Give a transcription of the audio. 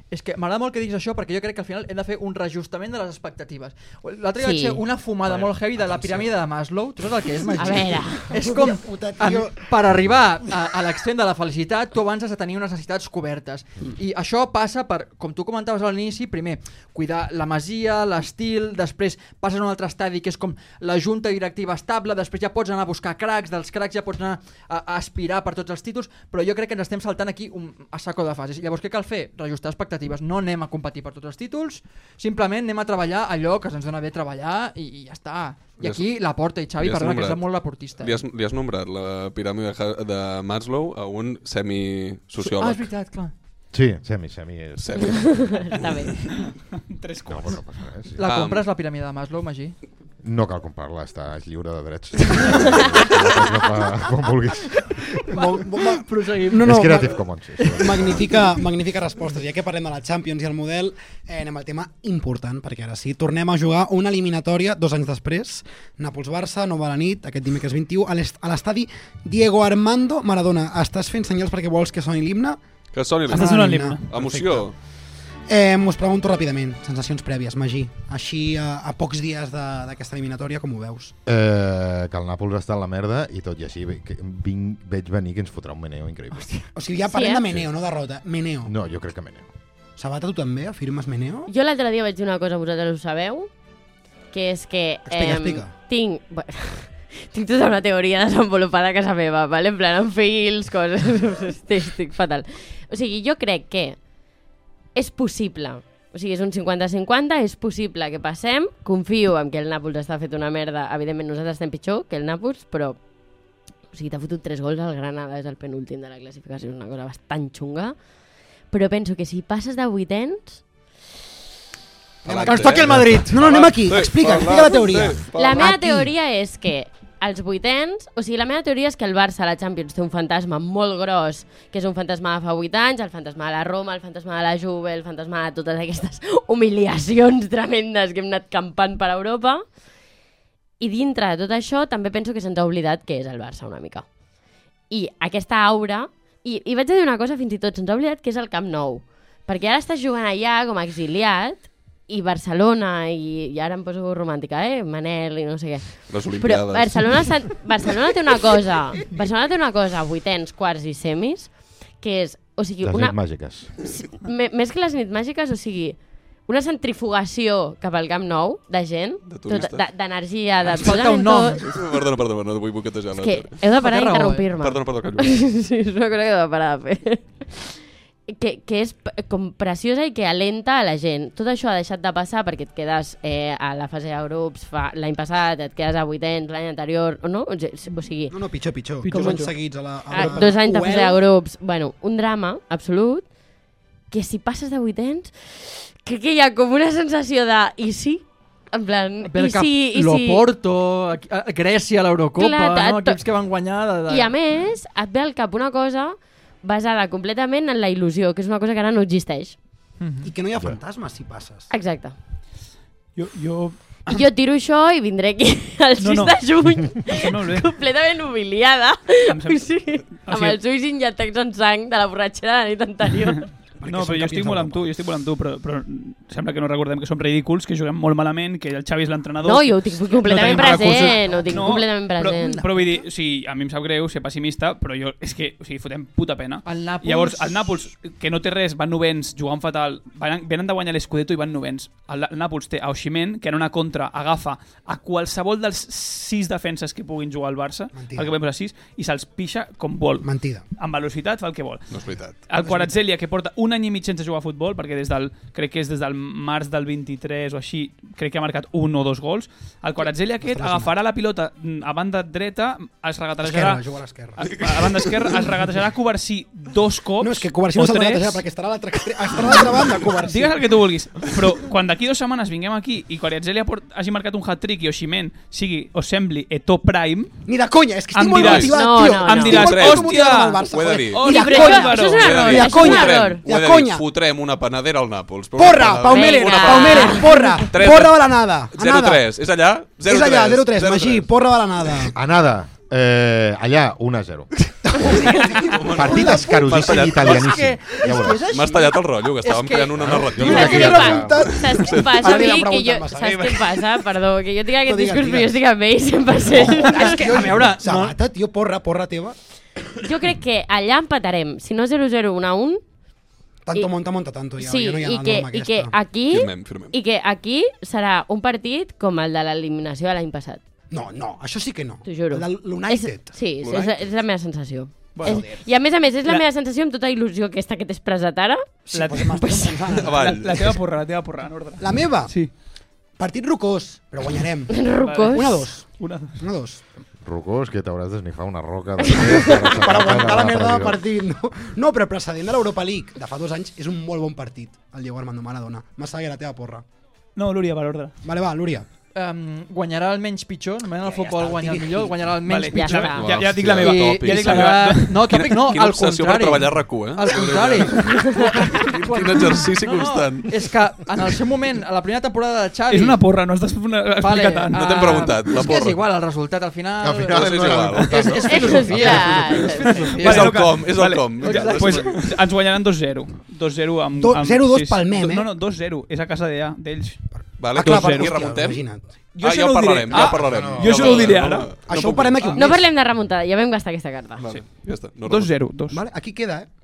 És que m'agrada molt que diguis això perquè jo crec que al final hem de fer un reajustament de les expectatives. L'altre dia vaig Sí. fer una fumada molt heavy de la piràmide de Maslow. Tu saps el que és, Magí? A veure. És com, puta, en, tio. per arribar a, a l'extrem de la felicitat, tu abans has de tenir unes necessitats cobertes. I això passa per, com tu comentaves a l'inici, primer, cuidar la masia, l'estil, després passes a un altre estadi que és com la junta directiva estable, després ja pots anar a buscar cracs, dels cracs ja pots anar a, a aspirar per tots els títols, però jo crec que ens estem saltant aquí un, a saco de fases. Llavors, què cal fer? Reajustar expectatives. No anem a competir per tots els títols, simplement anem a treballar allò que ens dona bé treballar i, i ja està. I Ja aquí la porta i Xavi, Ja has perdona, que nombrat. és molt laportista. Li has, li has nombrat la piràmide de Ha- de Maslow a un Ah, és semisociòleg. veritat, clar. Sí, semi, semi és... Semi. Està bé. Tres No, quarts. però no passa res. Sí. La Um, compra és la piràmide de Maslow, Magí. No cal comprar-la, estàs lliure de drets. no fa, quan vulguis. Proseguim. No, No, no, no, és Creative ma- Commons. això. Magnífica, magnífica resposta. Ja que parlem de la Champions i el model, eh, anem al tema important, perquè ara sí, tornem a jugar una eliminatòria dos anys després. Nàpols-Barça, Nova la nit, aquest dimecres 21, a l'est- a l'estadi Diego Armando Maradona. Estàs fent senyals perquè vols que soni l'himne? Que soni Estàs l'himne. donant Himne. l'himne. Emoció. Eh, us pregunto ràpidament, sensacions prèvies, Magí. Així, a, a pocs dies de- d'aquesta eliminatòria, com ho veus? Eh, que el Nàpols està a la merda i tot i així ve- que vinc, veig venir que ens fotrà un meneo increïble. O sigui, ja Sí, parlem eh? de meneo, no derrota. Meneo. No, jo crec que meneo. Sabata, tu també afirmes meneo? Jo l'altre dia vaig dir una cosa, vosaltres ho sabeu, que és que... Explica, explica. Tinc... Bueno, tinc tota una teoria desenvolupada a casa meva, vale? en plan, amb fils, coses... estic, estic fatal. O sigui, jo crec que és possible o sigui, és un 50-50, és possible que passem. Confio en que el Nàpols està fet una merda. Evidentment, nosaltres estem pitjor que el Nàpols, però... O sigui, t'ha fotut 3 gols al Granada, és el penúltim de la classificació, és una cosa bastant xunga. Però penso que si passes de vuitens, Que ens toqui el Madrid. No, no, anem aquí. Explica, explica la teoria. La meva Aquí. teoria és que als vuitens, o sigui, la meva teoria és que el Barça a la Champions té un fantasma molt gros, que és un fantasma de fa vuit anys, el fantasma de la Roma, el fantasma de la Juve, el fantasma de totes aquestes humiliacions tremendes que hem anat campant per Europa. I dintre de tot això també penso que se'ns ha oblidat que és el Barça una mica. I aquesta aura... I, i vaig a dir una cosa fins i tot, se'ns ha oblidat que és el Camp Nou. Perquè ara estàs jugant allà com a exiliat i Barcelona, i, i ara em poso romàntica, eh? Manel i no sé què. Les Però Olimpiades. Barcelona, s'ha- Barcelona té una cosa, Barcelona té una cosa, vuitens, quarts i semis, que és, o sigui, Les una, nits màgiques. Sí, me- més que les nits màgiques, o sigui, una centrifugació cap al Camp Nou de gent, De tot- turistes. de- d'energia, de, Ens falta absolutament un nom. tot. Perdona, perdona, no vull boquetejar És la que teoria. heu de parar Té raó, eh? d'interrompir-me. Perdona, perdona, callo. Sí, és una cosa que he de parar de fer. Que, que és p- com preciosa i que alenta a la gent. Tot això ha deixat de passar perquè et quedes eh, a la fase de grups fa- l'any passat, et quedes a vuitens l'any anterior, o no? O ge- o sigui, No, no, pitjor, pitjor. Pitjor, Dos anys pitjor. seguits a la... a a, la- Ah, dos anys de Well, fase de grups, bueno, un drama absolut, que si passes de vuitens, crec que hi ha com una sensació de i sí? En plan, Ve el i cap sí, i sí. L'Oporto, aquí- a- a Grècia, l'Eurocopa, Clar, ta- no? to- equips que van guanyar... De, de... I a més, et ve al cap una cosa basada completament en la il·lusió, que és una cosa que ara no existeix. I que no hi ha fantasmes si passes. Exacte. Jo, jo... I jo tiro això i vindré aquí el 6 No, no. de juny Això no ho completament humiliada, Em sembla- o sigui, amb sigui- els ulls injectats en sang de la borratxera de la nit anterior. No, són però jo campions estic molt amb d'Europa. tu, jo estic molt amb tu, però, però sembla que no recordem que som ridículs, que juguem molt malament, que el Xavi és l'entrenador... No, jo ho tinc completament No tenim recursos. present, ho tinc completament present. Però, però vull dir, o sigui, a mi em sap greu ser pessimista, però jo, és que, o sigui, fotem puta pena. El Nàpols- Llavors, el Nàpols, que no té res, van novens, jugant fatal, van, venen de guanyar l'Scudetto i van novens. El, el Nàpols té a Oximen, que en una contra agafa a qualsevol dels sis defenses que puguin jugar al Barça, Mentida. perquè podem posar sis, i se'ls pixa com vol. Mentida. Amb velocitat fa el que vol. No és veritat. Doncs El Quaratzelia, que porta un any i mig sense jugar a futbol, perquè des del, crec que és des del març del 23 o així, crec que ha marcat un o dos gols. El Quaratzelia aquest agafarà la pilota mm, a banda dreta, es regatejarà... Esquerra, juga a l'esquerra. A, a banda esquerra es regatejarà Coversí dos cops No, és que Covarsí no o s'ha tres. regatejar perquè estarà a l'altra extre- estarà a l'altra banda, Covarsí. Digues el que tu vulguis, però quan d'aquí dues setmanes vinguem aquí i Quaratzelia port- hagi marcat un hat-trick i Oximen sigui o sembli Eto Prime, Ni de conya, és que estic Em molt diràs- motivat, No, tio. no, Estic no. Em diràs, molt- estic molt "Hòstia, motivat amb el Barça, ho he de joder. dir. Ni de Hòstia, però conya. això- això és un error, Ni de això és un conya. error. De Fotrem, ho he de dir, conya. fotrem una panadera al Nàpols. però una Porra, panadera. Pau Meren, Vinga. Pau Meren, porra, Tres- porra balanada. Anada. 0-3, és allà? 0-3. És allà, 0-3, Magí, porra balanada. Anada, eh, allà, 1-0. Partit escarosíssim Partit- i italianíssim. Ja ho veuràs. M'has tallat el rotllo, que estàvem creant una Jo crec que narrativa. ja Saps està. què passa? Saps què passa? Ara li Vic? l'han Que jo, preguntat massa. saps què passa? Perdó, que jo tinc digues, aquest discurs, però jo digues. estic amb ell 100%. És que, a veure... Sabata, tio, porra, porra teva. Jo crec que allà empatarem. Si no 0-0, 1-1, Tanto I- monta, monta tanto. Ja, sí, ja no hi ha i, la que, norma i que aquesta. aquí... Firmem, firmem. I que aquí serà un partit com el de l'eliminació de l'any passat. No, no, això sí que no. T'ho juro. La- L'United. És, sí, és, és, és la meva sensació. Bueno. és, I a més a més, és la, La- meva sensació amb tota il·lusió aquesta que t'he expressat ara. Sí, La- pues m'estic enfonsant. la, Avall. la teva porra, la teva porra, en ordre. La meva, Sí. partit rocós, però guanyarem. Rucós. Una, dos. Una, Una, dos. Rocós, que t'hauràs d'esnifar una roca. Per Per aguantar la merda del partit, no? No, però precedent de l'Europa League, de fa dos anys, és un molt bon partit, el Diego Armando Maradona. Massaguer, la teva porra. No, Lúria, per ordre. Vale, va, Lúria. Um, guanyarà el menys pitjor, normalment el futbol està, guanya el tiri- millor, guanyarà el menys Vale, ja pitjor. està. Ja, ja dic la meva. Hòstia, I, tòpic. ja dic la meva. meva. No, tòpic no, Quina al obsessió per contrari. treballar a RAC1, eh? Al contrari. Quin exercici constant. No, és que en el seu moment, a la primera temporada de Xavi... És una porra, no has d'explicar Vale, tant. No t'hem ah, preguntat, la és que porra. és igual, el resultat al final... Al final és no igual. era- És, és filosofia. És És filosofia. Vale, És el Luca, com, és el com. ja, Exacte. pues, ens guanyaran 2-0. 2-0 amb... Do- amb 0-2 sis. pel Mem, eh? No, no, 2-0. És a casa d'allà, d'ells. Vale, clar, doncs, per- i remuntem. imagina't. Jo ah, això ja no ho ho diré. parlarem, ja Ah, ho parlarem. no, jo això no ho diré ara. Això ho parem aquí un No mes. parlem de remuntada, ja vam gastar aquesta carta. Vale, ja està. No 2-0. 2. Vale, aquí queda, eh?